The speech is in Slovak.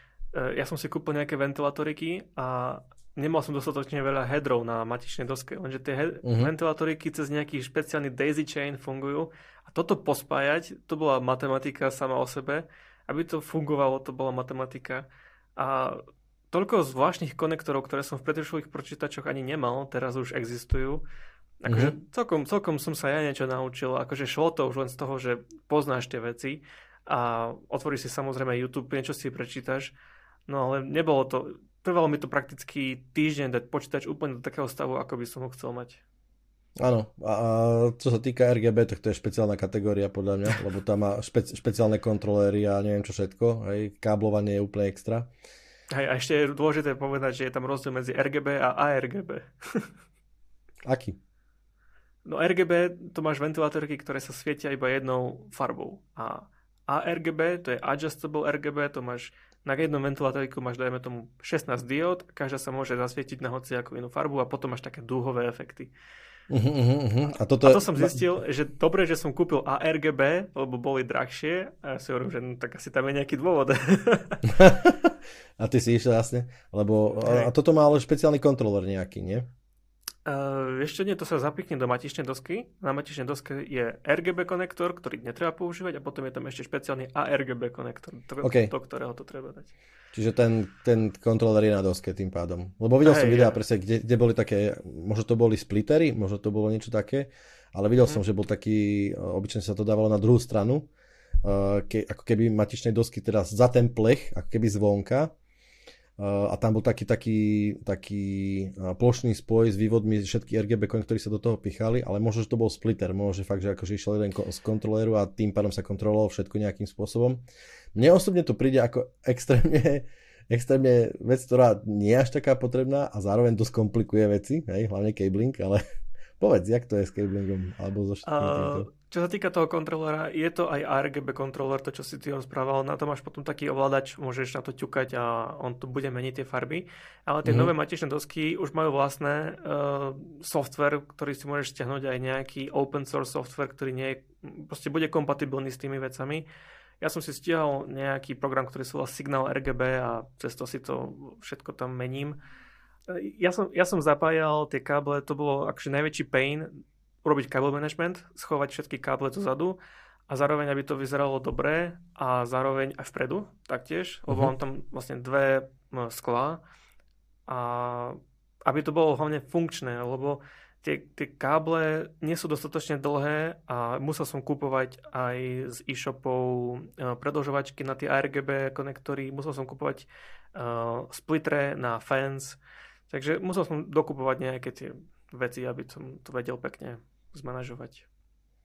e, ja som si kúpil nejaké ventilátoriky a nemal som dostatočne veľa headrov na matičnej doske, lenže tie head- uh-huh. ventilátoriky cez nejaký špeciálny daisy chain fungujú a toto pospájať, to bola matematika sama o sebe, aby to fungovalo, to bola matematika a toľko zvláštnych konektorov, ktoré som v predošlých počítačoch ani nemal, teraz už existujú. Akože uh-huh. celkom, celkom som sa ja niečo naučil, akože šlo to už len z toho, že poznáš tie veci a otvoríš si samozrejme YouTube, niečo si prečítaš, no ale nebolo to, trvalo mi to prakticky týždeň dať počítač úplne do takého stavu, ako by som ho chcel mať. Áno, a, a čo sa týka RGB, tak to je špeciálna kategória podľa mňa, lebo tam má špe, špeciálne kontroléry a neviem čo všetko, hej, káblovanie je úplne extra. Hej, a ešte je dôležité povedať, že je tam rozdiel medzi RGB a ARGB. Aký? No RGB, to máš ventilátorky, ktoré sa svietia iba jednou farbou. A ARGB, to je Adjustable RGB, to máš na jednom ventilátoriku máš, dajme tomu, 16 diód, každá sa môže zasvietiť na hociakú inú farbu a potom máš také dúhové efekty. Uh-huh, uh-huh. A, toto a to som zistil, že dobre, že som kúpil ARGB, lebo boli drahšie a ja si hovorím, že no, tak asi tam je nejaký dôvod. a ty si išiel jasne, lebo a, a toto má ale špeciálny kontroler nejaký, nie? Uh, ešte nie, to sa zapikne do matičnej dosky. Na matičnej doske je RGB konektor, ktorý netreba používať a potom je tam ešte špeciálny ARGB konektor, to, okay. do ktorého to treba dať. Čiže ten, ten kontroler je na doske tým pádom. Lebo videl hey, som videa ja. presne, kde, kde boli také, možno to boli splittery, možno to bolo niečo také, ale videl hmm. som, že bol taký, obyčajne sa to dávalo na druhú stranu, uh, ke, ako keby matičnej dosky teraz za ten plech, ako keby zvonka a tam bol taký, taký, taký plošný spoj s vývodmi všetky RGB ktorí sa do toho pichali, ale možno, že to bol splitter, možno, že fakt, že akože išiel jeden z kontroléru a tým pádom sa kontrolovalo všetko nejakým spôsobom. Mne osobne to príde ako extrémne, extrémne vec, ktorá nie je až taká potrebná a zároveň dosť komplikuje veci, hej, hlavne cabling, ale povedz, jak to je s cablingom alebo so všetkým uh, čo sa týka toho kontrolera, je to aj RGB kontroler, to čo si ty rozprával, na to máš potom taký ovládač, môžeš na to ťukať a on tu bude meniť tie farby. Ale tie mm. nové matičné dosky už majú vlastné uh, software, ktorý si môžeš stiahnuť aj nejaký open source software, ktorý nie je, proste bude kompatibilný s tými vecami. Ja som si stiahol nejaký program, ktorý sa volá Signal RGB a cez to si to všetko tam mením. Ja som, ja som zapájal tie káble, to bolo akože najväčší pain, urobiť kábel management, schovať všetky káble zadu a zároveň, aby to vyzeralo dobre a zároveň aj vpredu taktiež, lebo uh-huh. mám tam vlastne dve sklá a aby to bolo hlavne funkčné, lebo tie, tie káble nie sú dostatočne dlhé a musel som kúpovať aj z e-shopov uh, predlžovačky na tie ARGB konektory, musel som kúpovať uh, splitre na fans, takže musel som dokupovať nejaké tie veci, aby som to vedel pekne zmanažovať.